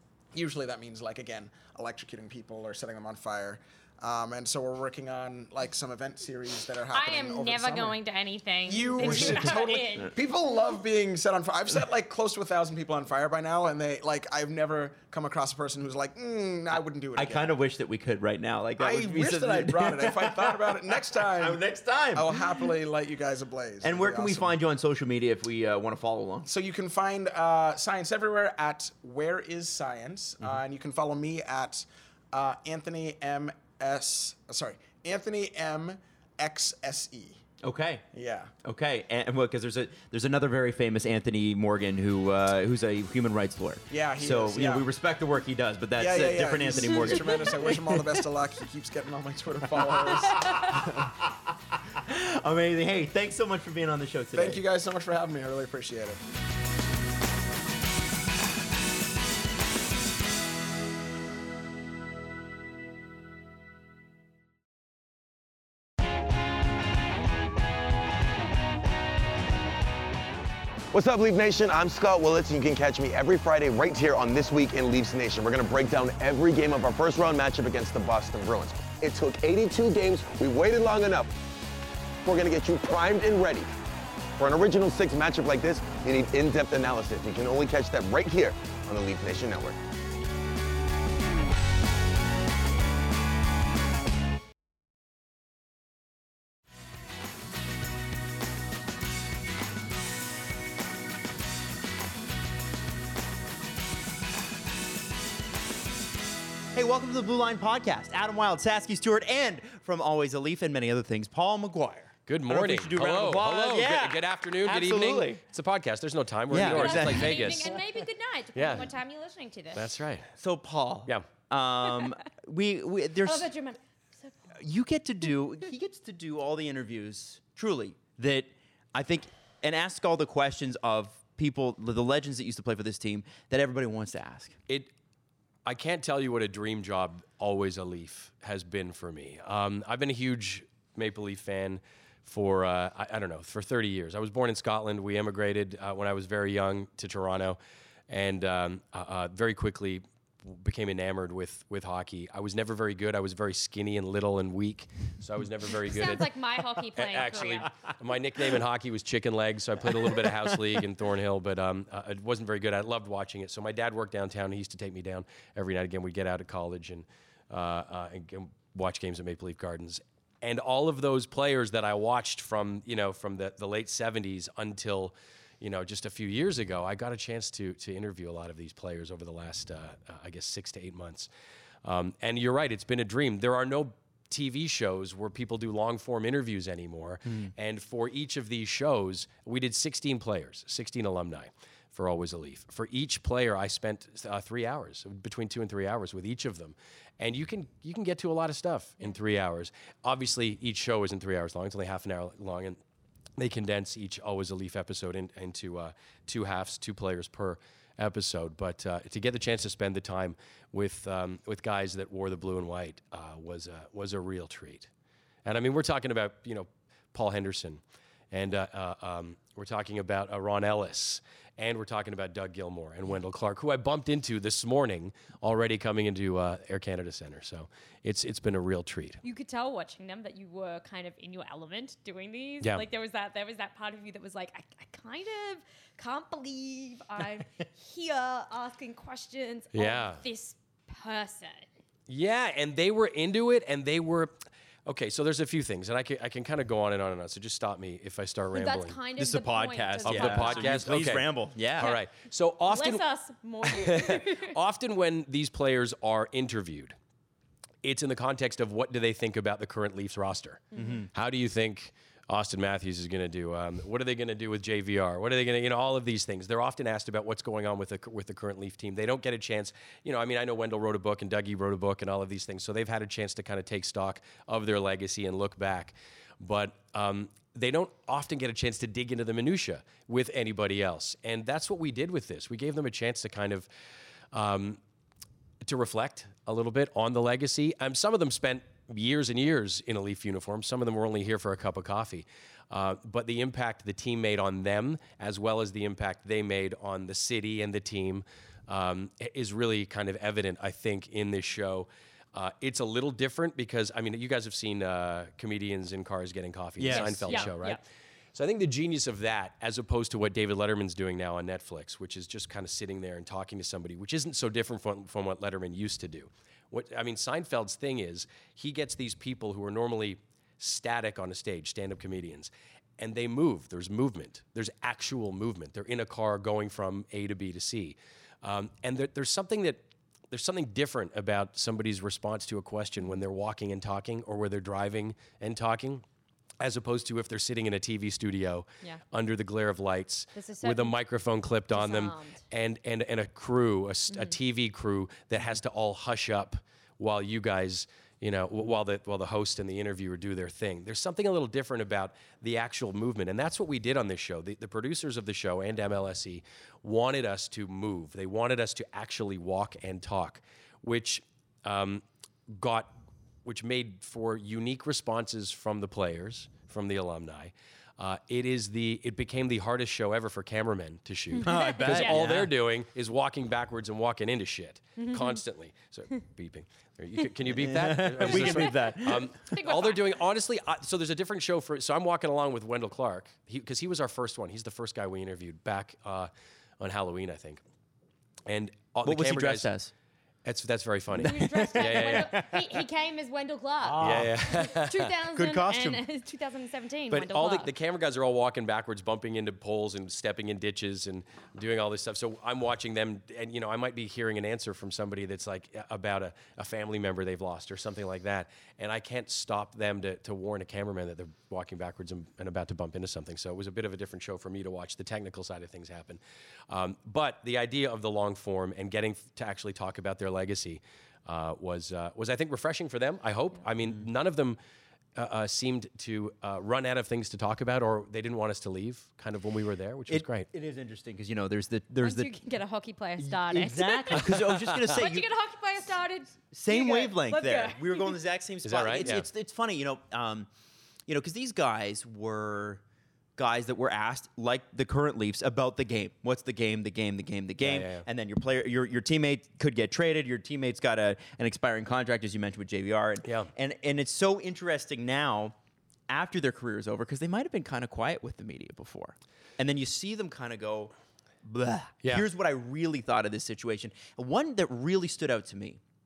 usually that means like again electrocuting people or setting them on fire. Um, and so we're working on like some event series that are happening. I happening. am over the never summer. going to anything. You should totally. People love being set on fire. I've set like close to a thousand people on fire by now, and they like I've never come across a person who's like, mm, I wouldn't do it. I kind of wish that we could right now. Like, that I would be wish so- that I brought it. If I thought about it next time, next time. I'll happily light you guys ablaze. and It'd where be can we find you on social media if we uh, want to follow along? So you can find uh, science everywhere at Where Is Science, Mm-hmm. uh, and you can follow me at uh, Anthony M S. Sorry, Anthony M X S E. Okay. Yeah. Okay, and well, because there's a there's another very famous Anthony Morgan who uh, who's a human rights lawyer. Yeah, he so is, you know we respect the work he does, but that's yeah, yeah, a different He's- Anthony Morgan. tremendous. I wish him all the best of luck. He keeps getting all my Twitter followers. Amazing. Hey, thanks so much for being on the show today. Thank you guys so much for having me. I really appreciate it. What's up, Leaf Nation? I'm Scott Willits, and you can catch me every Friday right here on This Week in Leafs Nation. We're going to break down every game of our first round matchup against the Boston Bruins. It took 82 games. We waited long enough. We're going to get you primed and ready. For an original six matchup like this, you need in-depth analysis. You can only catch that right here on the Leaf Nation Network. Hey, the Blue Line Podcast. Adam Wild, Sasky Stewart, and from Always a Leaf and many other things, Paul McGuire. Good I don't know if we morning. do a round of hello. hello. Yeah. Good, good afternoon. Good evening. It's a podcast. There's no time. We're Yeah, indoors. exactly. It's like Good Vegas. evening and maybe good night, depending Yeah. on what time you're listening to this. That's right. So, Paul. Yeah. Um, we, we there's Oh, but you're so- you get to do he gets to do all the interviews truly that I think and ask all the questions of people the legends that used to play for this team that everybody wants to ask. It. I can't tell you what a dream job always a Leaf has been for me. Um, I've been a huge Maple Leaf fan for uh, I, I don't know for 30 years. I was born in Scotland. We emigrated uh, when I was very young to Toronto, and um, uh, uh, very quickly became enamored with with hockey. I was never very good. I was very skinny and little and weak, so I was never very good. Sounds like my hockey playing Actually, my nickname in hockey was Chicken Legs, so I played a little bit of house league in Thornhill, but um, uh, it wasn't very good. I loved watching it. So my dad worked downtown. He used to take me down every night. Again, we'd get out of college and, uh, uh, and watch games at Maple Leaf Gardens. And all of those players that I watched from you know from the, the late '70s until you know just a few years ago, I got a chance to to interview a lot of these players over the last uh, I guess six to eight months. Um, and you're right, it's been a dream. There are no TV shows where people do long form interviews anymore. And for each of these shows, we did 16 players, 16 alumni for Always a Leaf. For each player, I spent uh, three hours, between two and three hours with each of them. And you can you can get to a lot of stuff in three hours. Obviously, each show isn't three hours long; it's only half an hour long, and they condense each always a leaf episode in, into uh, two halves, two players per episode. But uh, to get the chance to spend the time with um, with guys that wore the blue and white uh, was a, was a real treat. And I mean, we're talking about you know Paul Henderson, and uh, uh, um, we're talking about uh, Ron Ellis, and we're talking about Doug Gilmour and Wendel Clark, who I bumped into this morning already coming into uh, Air Canada Center. So it's it's been a real treat. You could tell watching them that you were kind of in your element doing these. Yeah. Like there was that there was that part of you that was like, I, I kind of can't believe I'm here asking questions Yeah. of this person. Yeah, and they were into it, and they were. Okay, so there's a few things, and I can I can kind of go on and on and on. So just stop me if I start rambling. that's kind of This is the a point podcast. Of yeah. the So podcast? please Okay. ramble. Yeah. All right. So often, Less us, more often when these players are interviewed, it's in the context of what do they think about the current Leafs roster? Mm-hmm. How do you think Auston Matthews is going to do? Um, what are they going to do with JVR? What are they going to, you know, all of these things. They're often asked about what's going on with the with the current Leaf team. They don't get a chance. You know, I mean, I know Wendel wrote a book and Dougie wrote a book and all of these things, so they've had a chance to kind of take stock of their legacy and look back, but. Um, they don't often get a chance to dig into the minutia with anybody else, and that's what we did with this. We gave them a chance to kind of um, to reflect a little bit on the legacy. Um, some of them spent years and years in a Leaf uniform. Some of them were only here for a cup of coffee. Uh, but the impact the team made on them, as well as the impact they made on the city and the team, um, is really kind of evident, I think, in this show. Uh, it's a little different because, I mean, you guys have seen uh, comedians in cars getting coffee, Yes. the Seinfeld Yeah, show, right? yeah. So I think the genius of that, as opposed to what David Letterman's doing now on Netflix, which is just kind of sitting there and talking to somebody, which isn't so different from, from what Letterman used to do. What I mean, Seinfeld's thing is he gets these people who are normally static on a stage, stand-up comedians, and they move. There's movement. There's actual movement. They're in a car going from A to B to C, um, and there, there's something that there's something different about somebody's response to a question when they're walking and talking, or where they're driving and talking as opposed to if they're sitting in a TV studio Yeah. under the glare of lights a with a microphone clipped on them and, and, and a crew, a TV crew that has to all hush up while you guys, you know, while the, while the host and the interviewer do their thing. There's something a little different about the actual movement. And that's what we did on this show. The, the producers of the show and MLSE wanted us to move. They wanted us to actually walk and talk, which um, got which made for unique responses from the players, from the alumni, Uh, it is the it became the hardest show ever for cameramen to shoot. Because bet. all Yeah. they're doing is walking backwards and walking into shit constantly. So beeping. You- can you beep that? We can right? beep that. Um, all they're doing, honestly, I, so there's a different show for. So I'm walking along with Wendel Clark because he, was our first one. He's the first guy we interviewed back uh, on Halloween, I think. And all, What the was he camera dressed guys, as? That's that's very funny. He was dressed as Yeah, yeah, Wendel- He, he came as Wendel Clark. yeah, yeah. 2000 Good costume. And, 2017. But Wendel all the, the camera guys are all walking backwards, bumping into poles and stepping in ditches and doing all this stuff. So I'm watching them, and you know, I might be hearing an answer from somebody that's like about a, a family member they've lost or something like that, and I can't stop them to, to warn a cameraman that they're walking backwards and, and about to bump into something. So it was a bit of a different show for me to watch the technical side of things happen. Um, but the idea of the long form and getting to actually talk about their legacy uh, was uh, was I think refreshing for them. I hope. I mean, none of them uh, uh, seemed to uh, run out of things to talk about, or they didn't want us to leave. Kind of when we were there, which was great. It is interesting because you know there's the there's Once the you get a hockey player started. exactly because I was just gonna say Once you you- get a hockey player started, same wavelength Let's there. go. We were going the exact same spot. that right? It's, Yeah. it's it's funny, you know, um, you know, because these guys were guys that were asked, like the current Leafs, about the game. What's the game? The game? The game? The game? yeah, yeah. And then your player, your your teammate could get traded. Your teammate's got a an expiring contract, as you mentioned with JVR. And, Yeah. And and it's so interesting now. After their career is over, because they might have been kind of quiet with the media before, and then you see them kind of go, Blah. Yeah. Here's what I really thought of this situation. One that really stood out to me